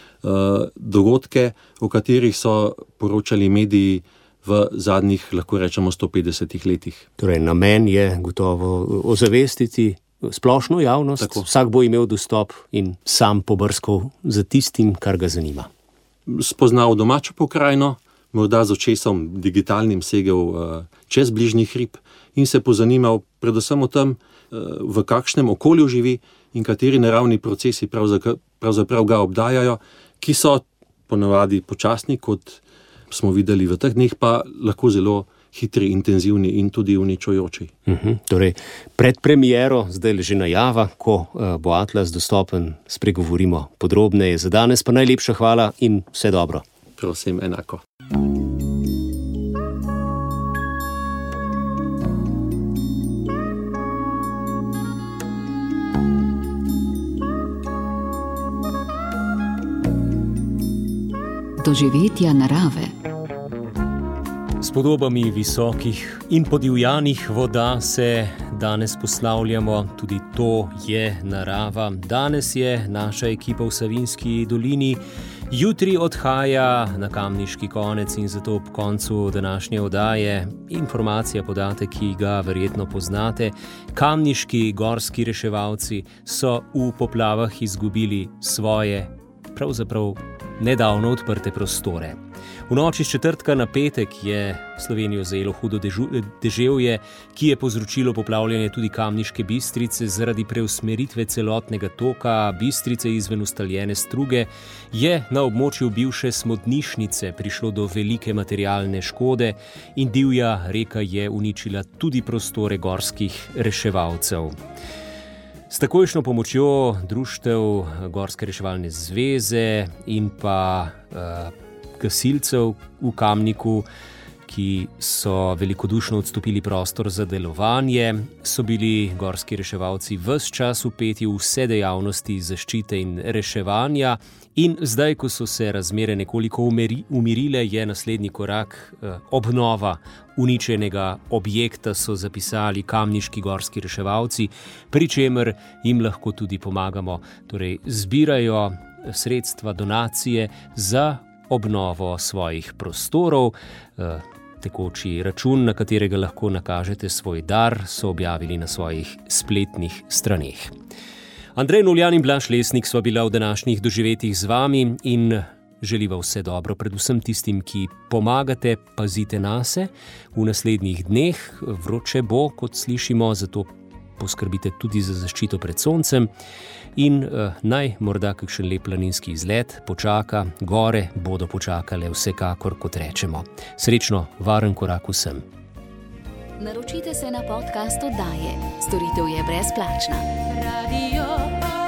dogodke, o katerih so poročali mediji v zadnjih, lahko rečemo, 150 letih. Torej, namen je gotovo ozavestiti. Splošno javnost, Tako. vsak bo imel dostop in sam pobrskal za tistim, kar ga zanima. Spoznal domačo pokrajino, morda z očesom digitalnim segel uh, čez bližnji hrib in se pozanimal predvsem o tem, v kakšnem okolju živi in kateri naravni procesi pravzaprav ga obdajajo, ki so ponavadi počasni, kot smo videli v teh dneh, pa lahko zelo hitri, intenzivni in tudi uničujoči. Uh mhm, -huh, torej, pred premiero, zdaj leži najava, ko uh, bo Atlas dostopen, spregovorimo podrobneje. Za danes pa najlepša hvala in vse dobro. Prosim, enako. Doživetja narave. S podobami visokih in podivjanih voda se danes poslavljamo, tudi to je narava. Danes je naša ekipa v Savinski dolini, jutri odhaja na kamniški konec in zato ob koncu današnje oddaje informacija, podatek, ki ga verjetno poznate. Kamniški gorski reševalci so v poplavah izgubili svoje, pravzaprav nedavno odprte prostore. V noči četrtka na petek je Slovenijo zajelo hudo deževje, ki je povzročilo poplavljanje tudi kamniške bistrice zaradi preusmeritve celotnega toka bistrice izven ustaljene struge. Je na območju bivše smodnišnice prišlo do velike materialne škode in divja reka je uničila tudi prostore gorskih reševalcev. S takojšnjo pomočjo društev Gorske reševalne zveze in pa uh, gasilcev v Kamniku, ki so velikodušno odstopili prostor za delovanje, so bili gorski reševalci vse čas upeti v vse dejavnosti zaščite in reševanja. In zdaj, ko so se razmere nekoliko umirile, je naslednji korak eh, obnova uničenega objekta, so zapisali kamniški gorski reševalci, pri čemer jim lahko tudi pomagamo. Torej, zbirajo sredstva, donacije za obnovo svojih prostorov. Eh, tekoči račun, na katerega lahko nakažete svoj dar, so objavili na svojih spletnih straneh. Andrej Nuljan in Blaž Lesnik sva bila v današnjih doživetjih z vami in želiva vse dobro, predvsem tistim, ki pomagate, pazite na se. V naslednjih dneh vroče bo, kot slišimo, zato poskrbite tudi za zaščito pred soncem. In uh, naj morda kakšen lep planinski izlet počaka, gore bodo počakale, vsekakor, kot rečemo. Srečno, varen korak vsem. Naročite se na podcast oddaje. Storitev je brezplačna. Radio.